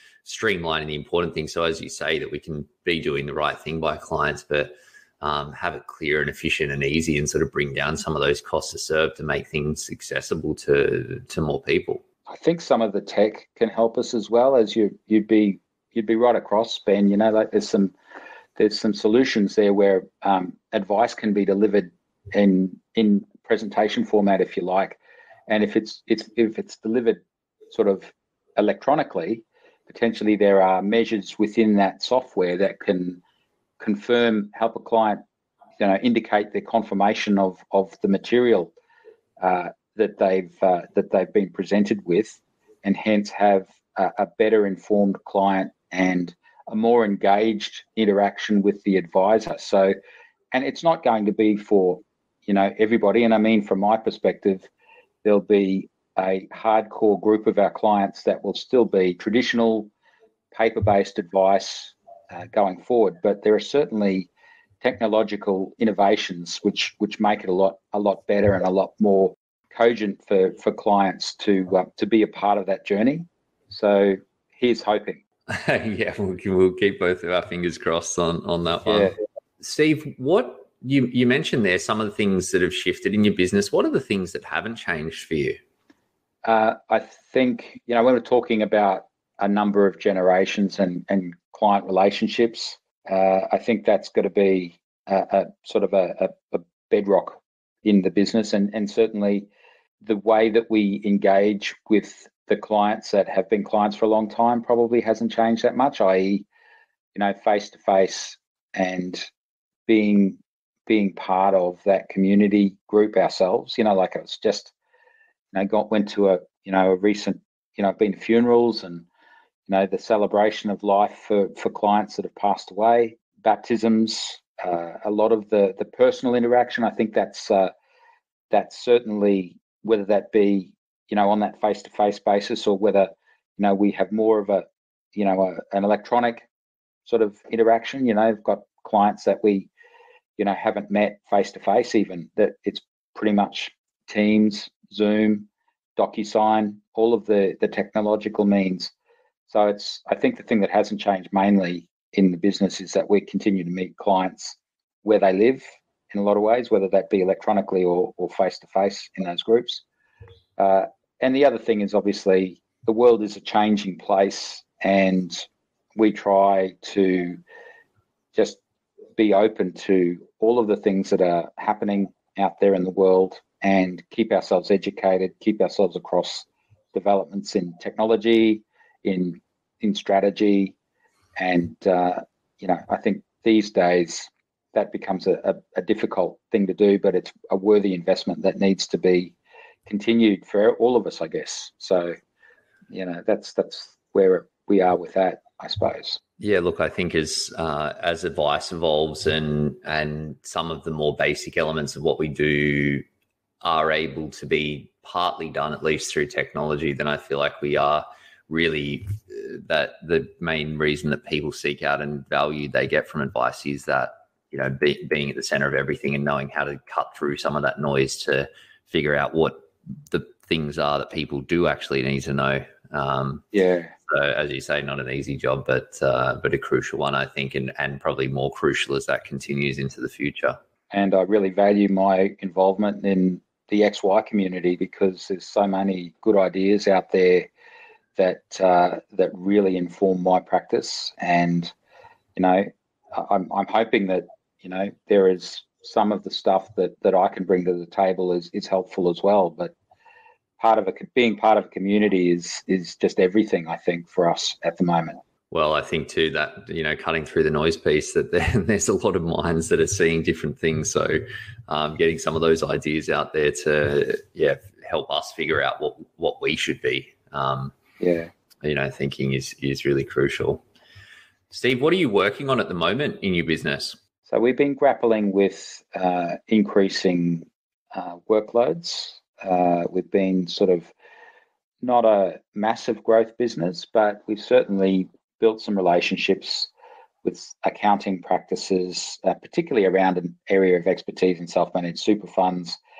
streamlining the important things. So as you say, that we can be doing the right thing by clients, but um, have it clear and efficient and easy, and sort of bring down some of those costs to serve to make things accessible to to more people. I think some of the tech can help us as well as you you'd be you'd be right across Ben. You know, like there's some there's some solutions there where um, advice can be delivered in in presentation format, if you like, and if it's it's if it's delivered sort of electronically, potentially there are measures within that software that can confirm, help a client, you know, indicate their confirmation of of the material uh, that they've uh, that they've been presented with, and hence have a, a better informed client and a more engaged interaction with the advisor. So, and it's not going to be for, you know, everybody. And I mean, from my perspective, there'll be a hardcore group of our clients that will still be traditional paper-based advice uh, going forward. But there are certainly technological innovations which which make it a lot a lot better and a lot more cogent for for clients to uh, to be a part of that journey. So here's hoping. yeah, we'll, we'll, keep both of our fingers crossed on on that one. Yeah. Steve, what you you mentioned there some of the things that have shifted in your business. What are the things that haven't changed for you? Uh, I think you know when we're talking about a number of generations and and client relationships, uh, I think that's got to be a, a sort of a, a, bedrock in the business, and and certainly the way that we engage with the clients that have been clients for a long time probably hasn't changed that much. I.e., you know, face to face and being being part of that community group ourselves. You know, like it was just, you know, got went to a you know a recent you know been funerals and know the celebration of life for for clients that have passed away, baptisms, uh, a lot of the the personal interaction. I think that's uh, that's certainly whether that be you know on that face to face basis or whether you know we have more of a you know a, an electronic sort of interaction. You know, I've got clients that we you know haven't met face to face even that it's pretty much Teams, Zoom, DocuSign, all of the the technological means. So it's I think the thing that hasn't changed mainly in the business is that we continue to meet clients where they live in a lot of ways, whether that be electronically or or face to face in those groups. Uh, and the other thing is obviously the world is a changing place, and we try to just be open to all of the things that are happening out there in the world and keep ourselves educated, keep ourselves across developments in technology, in in strategy, and uh, you know I think these days that becomes a, a, a, difficult thing to do, but it's a worthy investment that needs to be continued for all of us, I guess. So you know that's that's where we are with that, I suppose. Yeah, look, I think as uh, as advice evolves and and some of the more basic elements of what we do are able to be partly done at least through technology, then I feel like we are really uh, that the main reason that people seek out and value they get from advice is that you know be, being at the center of everything and knowing how to cut through some of that noise to figure out what the things are that people do actually need to know. Um, yeah. So as you say, not an easy job, but uh, but a crucial one, I think, and and probably more crucial as that continues into the future. And I really value my involvement in the XY community because there's so many good ideas out there that uh, that really inform my practice. And you know, I'm I'm hoping that you know there is some of the stuff that that I can bring to the table is is helpful as well. But part of a being part of a community is is just everything I think for us at the moment. Well, I think too that you know cutting through the noise piece that there, there's a lot of minds that are seeing different things. So, um, getting some of those ideas out there to yeah help us figure out what what we should be. Um, yeah, you know, thinking is is really crucial. Steve, what are you working on at the moment in your business? So we've been grappling with uh, increasing uh, workloads. Uh, we've been sort of not a massive growth business, but we've certainly built some relationships with accounting practices, uh, particularly around an area of expertise in self-managed super funds,